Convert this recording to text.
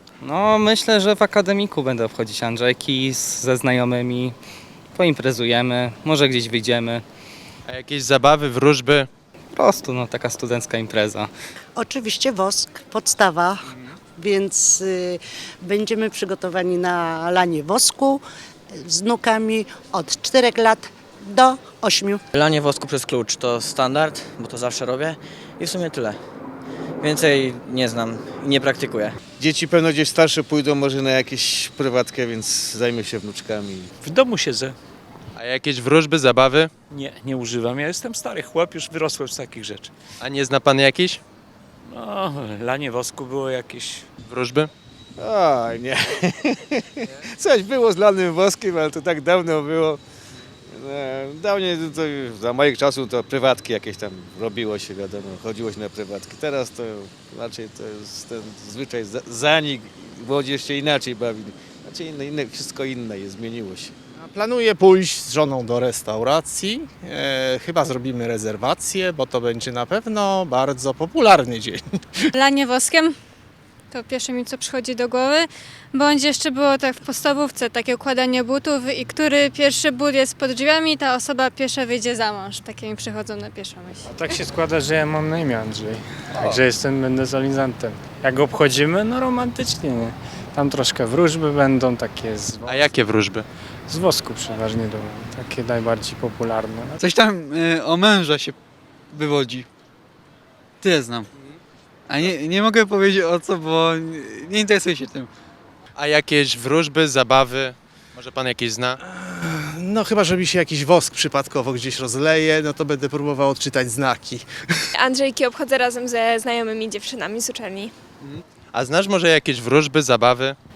No, myślę, że w akademiku będę obchodzić Andrzejki z, ze znajomymi. Poimprezujemy, może gdzieś wyjdziemy. A jakieś zabawy, wróżby? Po prostu, no, taka studencka impreza. Oczywiście wosk, podstawa, więc y, będziemy przygotowani na lanie wosku z wnukami od 4 lat do 8. Lanie wosku przez klucz to standard, bo to zawsze robię i w sumie tyle. Więcej nie znam i nie praktykuję. Dzieci pewno gdzieś starsze pójdą może na jakieś prywatkę, więc zajmę się wnuczkami. W domu siedzę. A jakieś wróżby, zabawy? Nie, nie używam. Ja jestem stary chłop, już wyrosłem z takich rzeczy. A nie zna pan jakiś No, lanie wosku było jakieś. wróżby? O, nie. Coś było z lanym woskiem, ale to tak dawno było. No, Dawniej to, za moich czasów to prywatki jakieś tam robiło się, wiadomo, chodziło się na prywatki. Teraz to raczej to jest ten zwyczaj za- zanik, młodzież się inaczej bawi. Znaczy inne, inne, wszystko inne jest, zmieniło się. Planuję pójść z żoną do restauracji. E, chyba zrobimy rezerwację, bo to będzie na pewno bardzo popularny dzień. Lanie woskiem to pierwsze mi co przychodzi do głowy, bądź jeszcze było tak w podstawówce, takie układanie butów i który pierwszy but jest pod drzwiami, ta osoba pierwsza wyjdzie za mąż. Takie mi przychodzą na pierwszą myśl. Tak się składa, że ja mam na imię Andrzej. Także jestem, będę solenzantem. Jak go obchodzimy? No romantycznie, nie? Tam troszkę wróżby będą, takie z, A jakie wróżby? z wosku przeważnie, do, takie najbardziej popularne. Coś tam y, o męża się wywodzi. Tyle znam. A nie, nie mogę powiedzieć o co, bo nie, interesuję się tym. A jakieś wróżby, zabawy? Może pan jakieś zna? No chyba, że mi się jakiś wosk przypadkowo gdzieś rozleje, no to będę próbował odczytać znaki. Andrzejki obchodzę razem ze znajomymi dziewczynami z uczelni. A znasz może jakieś wróżby, zabawy?